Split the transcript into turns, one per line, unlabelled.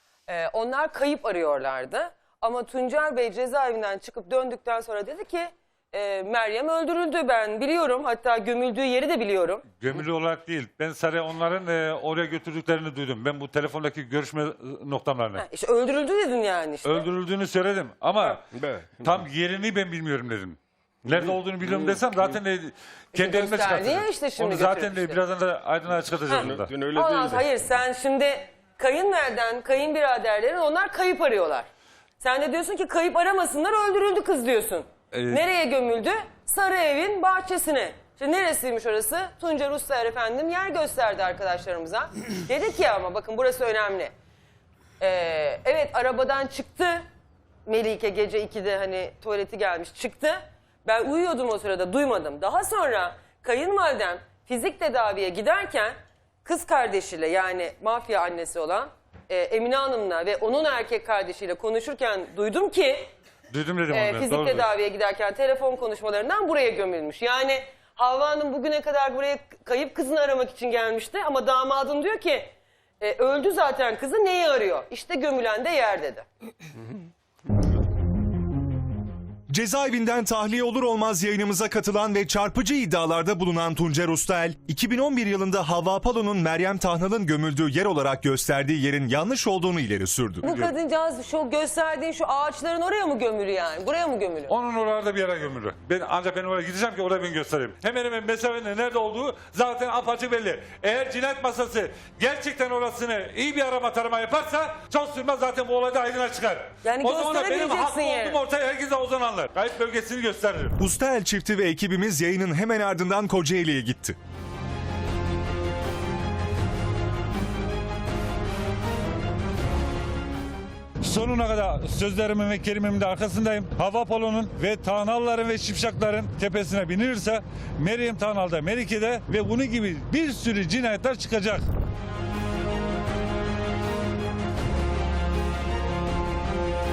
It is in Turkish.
E, onlar kayıp arıyorlardı. Ama Tuncer Bey cezaevinden çıkıp döndükten sonra dedi ki e, Meryem öldürüldü ben biliyorum hatta gömüldüğü yeri de biliyorum.
Gömülü olarak değil. Ben sadece onların e, oraya götürdüklerini duydum. Ben bu telefondaki görüşme e, noktalarını.
Ha, işte öldürüldü dedin yani işte.
Öldürüldüğünü söyledim ama
Be.
tam yerini ben bilmiyorum dedim. Nerede olduğunu biliyorum desem zaten de kendi elimle
gösterdi ya
çıkartırım.
işte şimdi
Onu zaten de
işte.
birazdan da aydınlığa çıkartacağız
Ha.
burada.
Dün öyle değildi.
sonra hayır sen şimdi kayınvaliden, kayınbiraderlerin onlar kayıp arıyorlar. Sen de diyorsun ki kayıp aramasınlar öldürüldü kız diyorsun.
Ee,
Nereye gömüldü? Sarı evin bahçesine. Şimdi neresiymiş orası? Tuncer Ustaer efendim yer gösterdi arkadaşlarımıza. Dedi ki ama bakın burası önemli. Ee, evet arabadan çıktı. Melike gece 2'de hani tuvaleti gelmiş çıktı. Ben uyuyordum o sırada duymadım. Daha sonra kayınvalidem fizik tedaviye giderken kız kardeşiyle yani mafya annesi olan e, Emine Hanım'la ve onun erkek kardeşiyle konuşurken duydum ki
Duydum dedim
e,
onu.
fizik
doğrudur.
tedaviye giderken telefon konuşmalarından buraya gömülmüş. Yani Havva Hanım bugüne kadar buraya kayıp kızını aramak için gelmişti ama damadım diyor ki e, öldü zaten kızı neyi arıyor? İşte gömülen de yer dedi.
Cezaevinden tahliye olur olmaz yayınımıza katılan ve çarpıcı iddialarda bulunan Tuncer Ustael, 2011 yılında Havva Palo'nun Meryem Tahnal'ın gömüldüğü yer olarak gösterdiği yerin yanlış olduğunu ileri sürdü.
Bu kadıncağız şu gösterdiğin şu ağaçların oraya mı gömülü yani? Buraya mı gömülü?
Onun oralarda bir yere gömülü. Ben, ancak ben oraya gideceğim ki oraya ben göstereyim. Hemen hemen mesafenin nerede olduğu zaten apaçık belli. Eğer cinayet masası gerçekten orasını iyi bir arama tarama yaparsa çok sürmez zaten bu olayda aydınlığa çıkar.
Yani
o zaman da benim haklı
yani.
olduğum ortaya herkese o zaman anlar göster. Kayıp bölgesini gösteririm.
Usta el çifti ve ekibimiz yayının hemen ardından Kocaeli'ye gitti.
Sonuna kadar sözlerimin ve kelimimin de arkasındayım. Hava polonun ve Tanalların ve Şipşakların tepesine binilirse Meryem Tanal'da, Merike'de ve bunun gibi bir sürü cinayetler çıkacak.